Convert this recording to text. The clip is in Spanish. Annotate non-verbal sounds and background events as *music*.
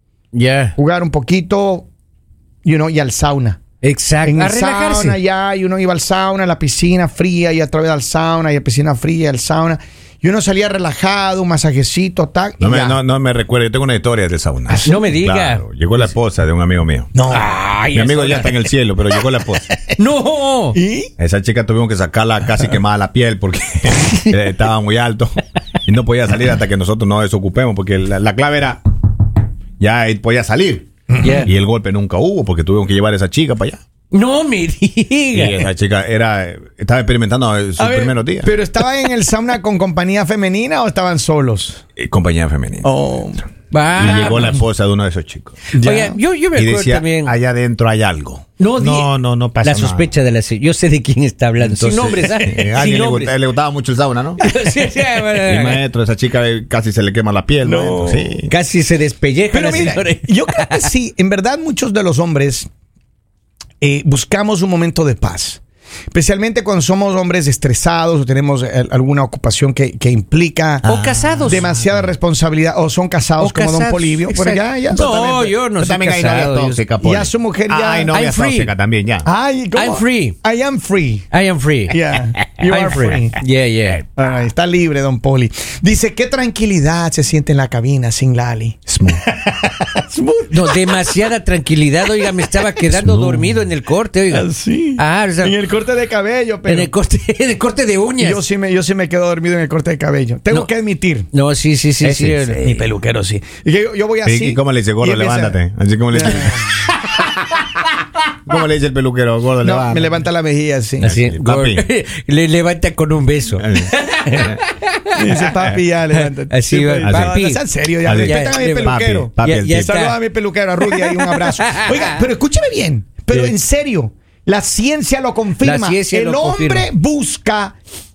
Ya. jugar un poquito, you know, y al sauna. Exacto. En A el relajarse. sauna ya, y uno iba al sauna, a la piscina fría, y a través al sauna, y a piscina fría, al sauna. Y uno salía relajado, un masajecito, tal. y No me, ya. no, no me recuerdo, yo tengo una historia del sauna. No me diga. Claro, llegó la esposa de un amigo mío. No. Ay, Mi amigo eso- ya está en el cielo, pero llegó la esposa. No. ¿Y? A Esa chica tuvimos que sacarla casi quemada la piel porque *laughs* eh, estaba muy alto y no podía salir hasta que nosotros nos desocupemos porque la, la clave era ya ahí podía salir. Ya. Y el golpe nunca hubo porque tuvimos que llevar a esa chica para allá. No me Y diga. esa chica era eh, estaba experimentando eh, sus A ver, primeros días. ¿Pero estaban en el sauna con compañía femenina o estaban solos? Eh, compañía femenina. Oh. Va. Y llegó la esposa de uno de esos chicos. Oiga, Ah. yo, yo me Y acuerdo decía, también. allá adentro hay algo. No, di- no, no, no pasa La nada. sospecha de la se- Yo sé de quién está hablando. Entonces, Sin nombres, ¿sabes? *laughs* Sin eh, a alguien le, nombres. gusta- le gustaba mucho el *laughs* sauna, ¿no? Sí, sí, Y bueno, maestro, esa chica eh, casi se le quema la piel. maestro, sí. Casi se despelleja Pero la mira, señora. yo creo que sí, en verdad muchos de los hombres eh, buscamos un momento de paz. Especialmente cuando somos hombres estresados o tenemos eh, alguna ocupación que, que implica Ah. O casados. Ah. demasiada responsabilidad o son casados O como Don casados, Polivio. Pero exacto. ya, ya. No, totalmente. yo no Pero soy también hay casado. novia yo- tóxica, Y ya Poli. su mujer ya- Ah. Ah, Hay novia I'm free. tóxica también, ya. Ay, ¿cómo? I'm free. I am free. I am free. Yeah, you I'm are free. Yeah, Eh. yeah. Ay, está libre, don Poli. Dice, qué tranquilidad se siente en la cabina sin *laughs* Lali. No, demasiada tranquilidad. Oiga, me estaba quedando dormido en el corte, oiga. Así. Ah, o sea, en el corte de cabello, pero. en el corte, *laughs* en el corte de uñas. Yo sí, me, yo sí me quedo dormido en el corte de cabello. Tengo No. que admitir. No, sí, sí, sí, sí. Ese, eh, el- sí. peluquero sí. Y que yo, yo voy Vicky, así. ¿Cómo le dice, gordo, y empieza- levántate? Así como le dice. ¿Cómo le dice el peluquero, gordo, No, levántate? me levanta la mejilla así. Así, Así, papi. *laughs* Eh, le levanta con un beso. *laughs* Y *laughs* Dice, papi, ya, levántate. Así Sí, va, pues, papi. no, no sean serios, ya. Así. Respetan a mi Ya, peluquero. Papi, Ya- el ya tipo. está. Saluda a mi peluquero, a Rudy, ahí un *laughs* abrazo. Oiga, pero escúcheme bien. Pero en serio, la ciencia lo confirma. La ciencia el lo hombre confirma. busca